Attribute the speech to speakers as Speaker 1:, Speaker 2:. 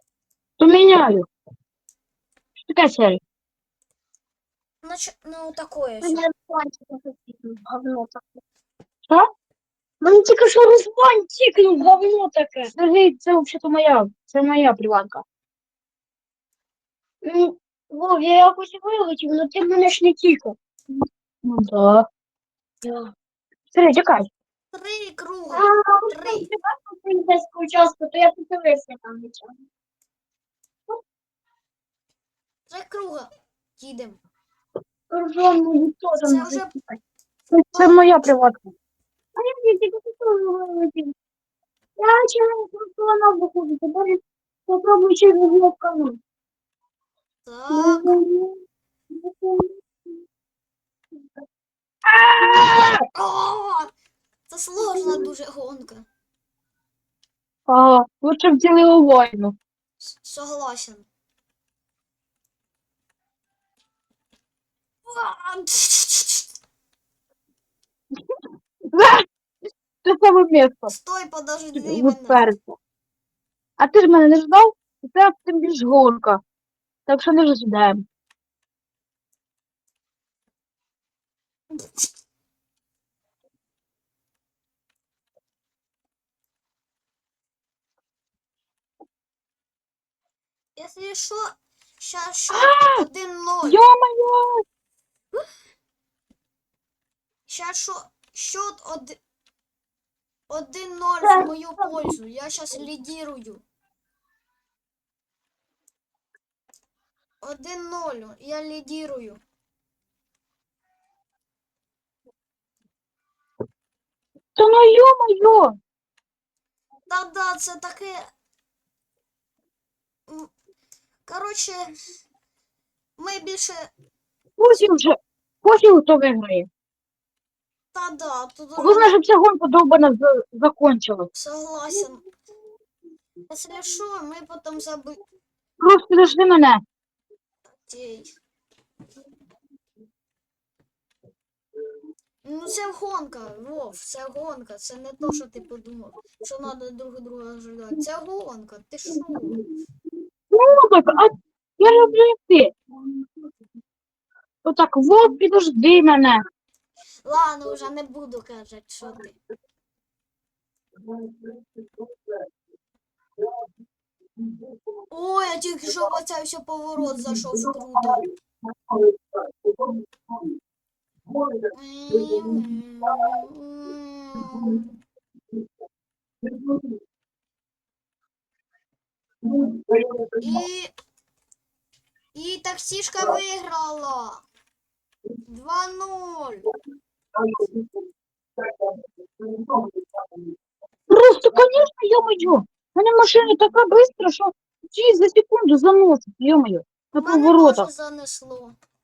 Speaker 1: Поміняю. Що таке серія?
Speaker 2: Нач... Ну, такое.
Speaker 3: Мене
Speaker 2: все.
Speaker 3: розпланчиком тикнув, говно таке.
Speaker 1: Що?
Speaker 3: Мене тільки що розплан тикнув, говно таке.
Speaker 1: Скажи, це взагалі моя, це моя приватка.
Speaker 3: Ну, Вов, я якось вилетів, але ти мене ж не тікав.
Speaker 1: Ну да. Сергій, чекай.
Speaker 2: Три круги.
Speaker 3: А,
Speaker 2: Три.
Speaker 3: поліцейського участку, то я подивився там нічого.
Speaker 2: Три круга. Їдемо.
Speaker 3: Кордон ніхто там
Speaker 2: Це
Speaker 3: не
Speaker 2: вже-
Speaker 3: затікає.
Speaker 1: Це, це моя приватка.
Speaker 3: А я тільки що вилетів. Я вона виходить, тепер попробуй через блокану.
Speaker 2: Так. О, це сложна дуже гонка.
Speaker 1: А, лучше б овально.
Speaker 2: С- Согласен. А,
Speaker 1: Це саме місто.
Speaker 2: Стой, подожди мене.
Speaker 1: А ти ж мене не ждав? Це тим більш гонка. Так що не.
Speaker 2: Якщо що, щас що один ноль.
Speaker 1: Йо-моє!
Speaker 2: Щас що, счет один... Один ноль в мою пользу. Я сейчас лидирую. Один ноль. Я лидирую.
Speaker 1: Та ну йо-моє!
Speaker 2: Та-да, це таке. М, Коротше, ми більше.
Speaker 1: Пофіг вже. Пофіг, хто виграє.
Speaker 2: Та-да, тут
Speaker 1: Головне, щоб ця гонка довбана за- закончилась.
Speaker 2: согласен. Якщо що, ми потім забудемо.
Speaker 1: Просто підожди мене.
Speaker 2: Ну це гонка, Вов, це гонка, це не то, що ти подумав, що треба друг друга ожидати. Це гонка, ти що?
Speaker 1: Ну так, а я люблю йти. Отак, вот, підожди мене.
Speaker 2: Ладно, вже не буду казати, що ти. Ой, я тільки що в оцей все поворот зайшов круто. І, і таксішка виграла. 2-0.
Speaker 1: Просто, конечно, ё-моё. У мене машина така швидко, що через за секунду заносить, йо-моє, на
Speaker 2: Мене
Speaker 1: поворотах.
Speaker 2: занесло.